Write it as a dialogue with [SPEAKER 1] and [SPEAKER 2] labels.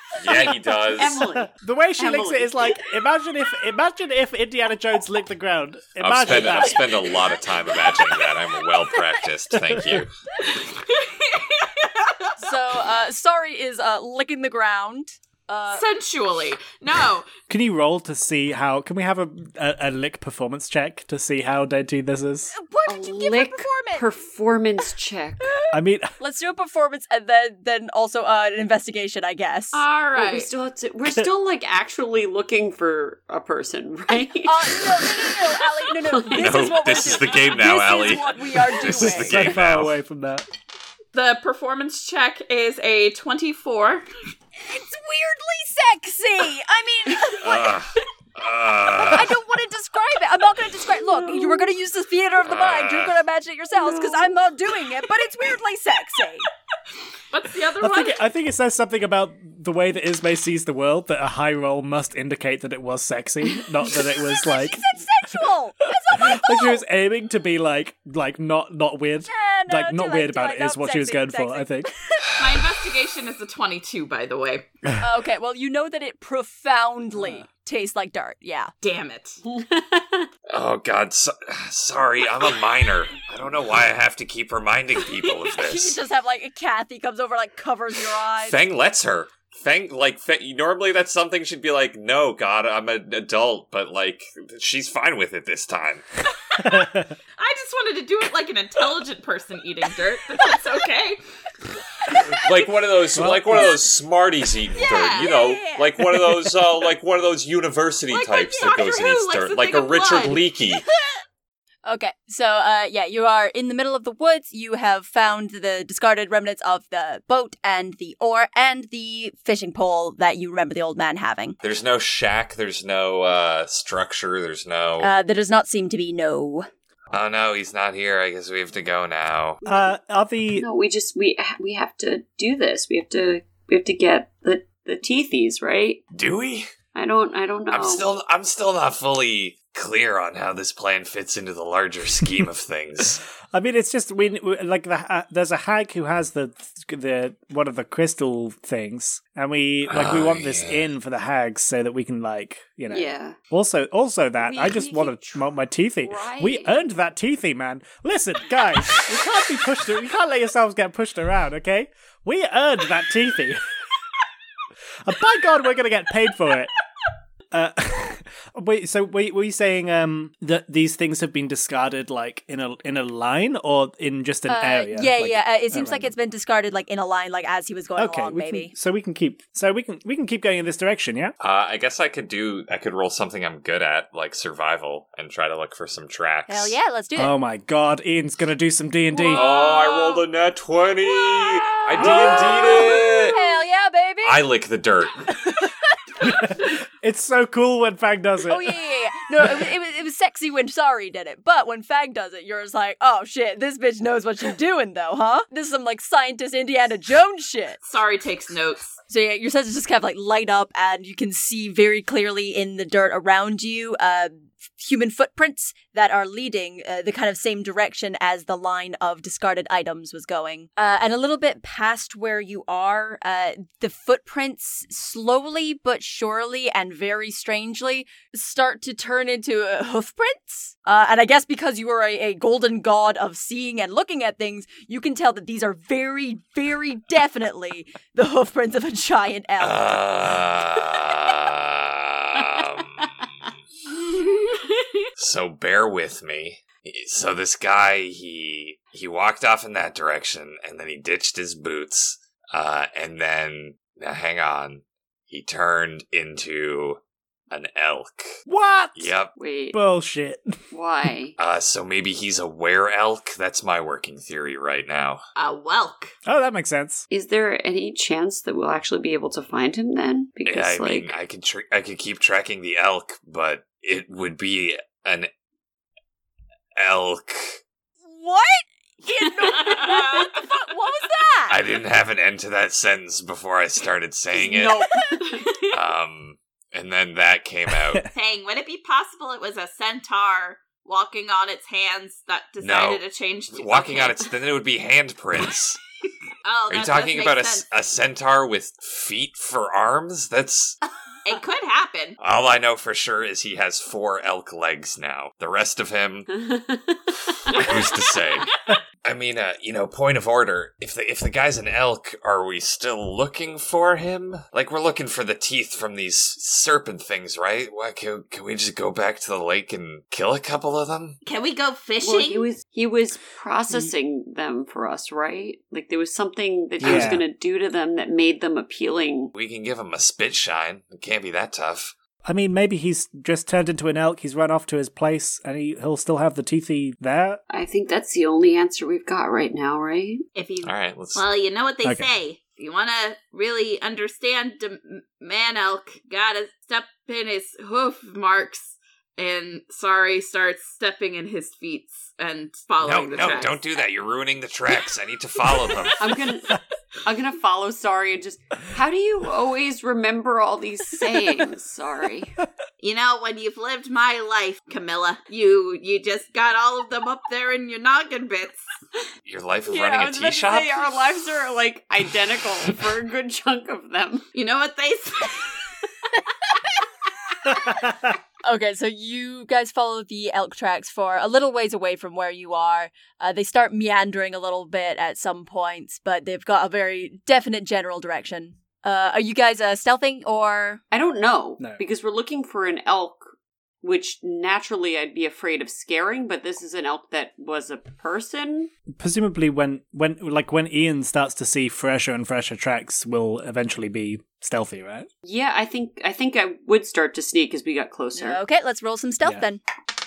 [SPEAKER 1] yeah, he does.
[SPEAKER 2] Emily.
[SPEAKER 3] The way she licks it
[SPEAKER 2] Emily.
[SPEAKER 3] is like imagine if imagine if Indiana Jones licked the ground.
[SPEAKER 1] I've
[SPEAKER 3] Imagine
[SPEAKER 1] spent, I've
[SPEAKER 3] that.
[SPEAKER 1] spent a lot of time imagining that. I'm well practiced. Thank you.
[SPEAKER 4] So, uh, sorry is uh, licking the ground. Uh,
[SPEAKER 5] Sensually, no.
[SPEAKER 3] Can you roll to see how? Can we have a a, a lick performance check to see how dainty this is?
[SPEAKER 4] what
[SPEAKER 2] A
[SPEAKER 4] did you give her
[SPEAKER 2] lick
[SPEAKER 4] performance?
[SPEAKER 2] performance check.
[SPEAKER 3] I mean,
[SPEAKER 4] Let's do a performance and then then also uh, an investigation, I guess.
[SPEAKER 5] All
[SPEAKER 2] But
[SPEAKER 5] right.
[SPEAKER 2] we still have to, we're still like actually looking for a person, right?
[SPEAKER 4] Uh, no, no, no, no, Ali, no, no. This
[SPEAKER 1] no,
[SPEAKER 4] is what
[SPEAKER 1] this
[SPEAKER 4] we're
[SPEAKER 1] is the
[SPEAKER 4] doing.
[SPEAKER 1] game now,
[SPEAKER 4] this
[SPEAKER 1] Allie.
[SPEAKER 4] is what we are doing.
[SPEAKER 1] This is the
[SPEAKER 3] so
[SPEAKER 1] game
[SPEAKER 3] far
[SPEAKER 1] now.
[SPEAKER 3] away from that.
[SPEAKER 5] The performance check is a 24.
[SPEAKER 4] It's weirdly sexy. I mean,
[SPEAKER 1] Ugh. Ugh.
[SPEAKER 4] I don't want to describe it. I'm not going to describe. Look, you were going to use the theater of the mind. You're going to imagine it yourselves because I'm not doing it. But it's weirdly sexy.
[SPEAKER 5] What's the other
[SPEAKER 3] I
[SPEAKER 5] one?
[SPEAKER 3] think, it, I think it says something about the way that Ismay sees the world that a high roll must indicate that it was sexy, not that it was like
[SPEAKER 4] It's sexual. That's not my
[SPEAKER 3] like she
[SPEAKER 4] fault.
[SPEAKER 3] was aiming to be like like not not weird,
[SPEAKER 4] Yeah, no,
[SPEAKER 3] like
[SPEAKER 4] do
[SPEAKER 3] not
[SPEAKER 4] it,
[SPEAKER 3] weird
[SPEAKER 4] do
[SPEAKER 3] about
[SPEAKER 4] it.
[SPEAKER 3] it is
[SPEAKER 4] Nope,
[SPEAKER 3] what she was
[SPEAKER 4] sexy,
[SPEAKER 3] going for.
[SPEAKER 4] sexy.
[SPEAKER 3] I think.
[SPEAKER 5] My investigation is a 22, by the way.
[SPEAKER 4] Uh, okay, well, you know that it profoundly tastes like dirt. Yeah.
[SPEAKER 5] Damn it.
[SPEAKER 1] Oh God, so- sorry, I'm a minor. I don't know why I have to keep reminding people of
[SPEAKER 4] You
[SPEAKER 1] this.
[SPEAKER 4] just have like a Kathy comes over, like covers your eyes.
[SPEAKER 1] Fang lets her. Fang, like, Fang, normally that's something she'd be like, "No, God, I'm an adult," but like, she's fine with it this time.
[SPEAKER 5] I just wanted to do it like an intelligent person eating dirt, but that's okay.
[SPEAKER 1] like one of those, like one of those Smarties eating
[SPEAKER 5] Yeah,
[SPEAKER 1] dirt, you know,
[SPEAKER 4] yeah, yeah.
[SPEAKER 1] like one of those, uh, like one of those university
[SPEAKER 5] Like when
[SPEAKER 1] types that
[SPEAKER 5] Doctor
[SPEAKER 1] goes and
[SPEAKER 5] Who
[SPEAKER 1] eats
[SPEAKER 5] likes
[SPEAKER 1] dirt,
[SPEAKER 5] to
[SPEAKER 1] like
[SPEAKER 5] think
[SPEAKER 1] a
[SPEAKER 5] of
[SPEAKER 1] Richard
[SPEAKER 5] blood.
[SPEAKER 1] Leakey.
[SPEAKER 4] Okay, so uh, yeah, you are in the middle of the woods. You have found the discarded remnants of the boat and the oar and the fishing pole that you remember the old man having.
[SPEAKER 1] There's no shack. There's no uh, structure. There's no.
[SPEAKER 4] Uh, there does not seem to be no.
[SPEAKER 1] oh no, he's not here. I guess we have to go now.
[SPEAKER 3] Uh, are the
[SPEAKER 2] No, we just we we have to do this. We have to we have to get the the teethies right.
[SPEAKER 1] Do we?
[SPEAKER 2] I don't I don't know.
[SPEAKER 1] I'm still. I'm still not fully clear on how this plan fits into the larger scheme of things.
[SPEAKER 3] I mean, it's just we we- like the ha- there's a hag who has the the one of the crystal things, and we like we
[SPEAKER 1] Oh,
[SPEAKER 3] want this
[SPEAKER 1] yeah.
[SPEAKER 3] in for the hags so that we can like you know.
[SPEAKER 2] yeah.
[SPEAKER 3] Also, also that
[SPEAKER 2] We-
[SPEAKER 3] I just
[SPEAKER 2] we
[SPEAKER 3] want
[SPEAKER 2] could
[SPEAKER 3] to want my teethy. We
[SPEAKER 2] try-
[SPEAKER 3] earned that teethy, man. Listen, guys, you can't be pushed. You can't let yourselves get pushed around, okay? We earned that teethy, and by God, we're gonna get paid for it. Uh, wait, so wait, were you saying um, that these things have been discarded like in a in a line or in just an
[SPEAKER 4] Uh,
[SPEAKER 3] area?
[SPEAKER 4] yeah,
[SPEAKER 3] Like,
[SPEAKER 4] yeah. Uh,
[SPEAKER 3] at
[SPEAKER 4] it seems like
[SPEAKER 3] random?
[SPEAKER 4] it's been discarded like in a line, like as he was going
[SPEAKER 3] okay.
[SPEAKER 4] along.
[SPEAKER 3] we can-
[SPEAKER 4] Maybe
[SPEAKER 3] so we can keep. So we can we can keep going in this direction. Yeah.
[SPEAKER 1] Uh, I guess I could do. I could roll something I'm good at, like survival, and try to look for some tracks.
[SPEAKER 4] hell yeah, let's do it.
[SPEAKER 3] Oh my God, Ian's gonna do some D and D.
[SPEAKER 1] Oh, I rolled a net twenty. I D and D
[SPEAKER 4] Hell yeah, baby.
[SPEAKER 1] it. I lick the dirt.
[SPEAKER 3] It's so cool when Fang does it.
[SPEAKER 4] Oh yeah, yeah, yeah. no, it was, it was it was sexy when Sorry did it, but when Fag does it, you're just like, oh shit, this bitch knows what she's doing though, huh? This is some like scientist Indiana Jones shit.
[SPEAKER 5] Sorry takes notes.
[SPEAKER 4] So yeah, your senses just kind of like light up, and you can see very clearly in the dirt around you uh, human footprints that are leading uh, the kind of same direction as the line of discarded items was going. Uh, and a little bit past where you are, uh, the footprints slowly but surely and very strangely start to turn into uh, hoof prints. Uh, and I guess because you are a, a golden god of seeing and looking at things, you can tell that these are very, very definitely the hoof prints of a giant elk.
[SPEAKER 1] Um, so bear with me. So this guy, he he walked off in that direction, and then he ditched his boots, uh, and then now hang on, he turned into an elk.
[SPEAKER 3] What?
[SPEAKER 1] Yep.
[SPEAKER 2] Wait.
[SPEAKER 3] Bullshit.
[SPEAKER 2] why?
[SPEAKER 1] Uh, so maybe he's a were elk. That's my working theory right now.
[SPEAKER 5] A whelk.
[SPEAKER 3] Oh, that makes sense.
[SPEAKER 2] Is there any chance that we'll actually be able to find him then? Because
[SPEAKER 1] Yeah, I
[SPEAKER 2] like
[SPEAKER 1] mean, I could tr I could keep tracking the elk, but it would be an elk.
[SPEAKER 4] What? In the- what, the fuck? what was that?
[SPEAKER 5] Ah.
[SPEAKER 1] I didn't have an end to that sentence before I started saying it.
[SPEAKER 5] Nope.
[SPEAKER 1] Um, and then that came out.
[SPEAKER 5] saying, would it be possible it was a centaur walking on its hands that decided
[SPEAKER 1] No.
[SPEAKER 5] to change? To-
[SPEAKER 1] Walking
[SPEAKER 5] Okay.
[SPEAKER 1] on its, then it would be handprints. Are
[SPEAKER 5] Oh,
[SPEAKER 1] you
[SPEAKER 5] that does
[SPEAKER 1] talking
[SPEAKER 5] make
[SPEAKER 1] about a,
[SPEAKER 5] sense.
[SPEAKER 1] s- a centaur with feet for arms? That's
[SPEAKER 5] It could happen.
[SPEAKER 1] all I know for sure is he has four elk legs now. The rest of him, who's to say? I mean, uh, you know, point of order. If the if the guy's an elk, are we still looking for him? Like we're looking for the teeth from these serpent things, right? Why can, can we just go back to the lake and kill a couple of them?
[SPEAKER 5] Can we go fishing?
[SPEAKER 2] Well, he was he was processing them for us, right? Like there was something that he was
[SPEAKER 3] Yeah.
[SPEAKER 2] going to do to them that made them appealing.
[SPEAKER 1] We can give him a spit shine. It can't be that tough.
[SPEAKER 3] I mean, maybe he's just turned into an elk. He's run off to his place, and he, he'll still have the teethy there.
[SPEAKER 2] I think that's the only answer we've got right now, right?
[SPEAKER 5] if you
[SPEAKER 1] All right, let's.
[SPEAKER 5] well, you know what they
[SPEAKER 3] Okay.
[SPEAKER 5] say. If you want to really understand the m- man elk, gotta step in his hoof marks. And sorry, starts stepping in his feet and
[SPEAKER 1] No,
[SPEAKER 5] following the
[SPEAKER 1] no,
[SPEAKER 5] tracks.
[SPEAKER 1] don't do that. You're ruining the tracks. I need to follow them.
[SPEAKER 2] I'm gonna I'm gonna follow sorry and just how do you always remember all these sayings? Sorry.
[SPEAKER 5] You know, when you've lived my life, Camilla, you you just got all of them up there in your noggin bits.
[SPEAKER 1] Your life of running a tea shop.
[SPEAKER 2] They, our lives are like identical for a good chunk of them.
[SPEAKER 5] You know what they say?
[SPEAKER 4] Okay, so you guys follow the elk tracks for a little ways away from where you are. Uh, they start meandering a little bit at some points, but they've got a very definite general direction. Uh, are you guys uh, stealthing or?
[SPEAKER 2] I don't know
[SPEAKER 3] No.
[SPEAKER 2] because we're looking for an elk which naturally I'd be afraid of scaring, but this is an elk that was a person.
[SPEAKER 3] Presumably, when when like when Ian starts to see fresher and fresher tracks, will eventually be stealthy, right?
[SPEAKER 2] Yeah, I think I think I would start to sneak as we got closer.
[SPEAKER 4] Okay, let's roll some stealth
[SPEAKER 3] Yeah.
[SPEAKER 4] then.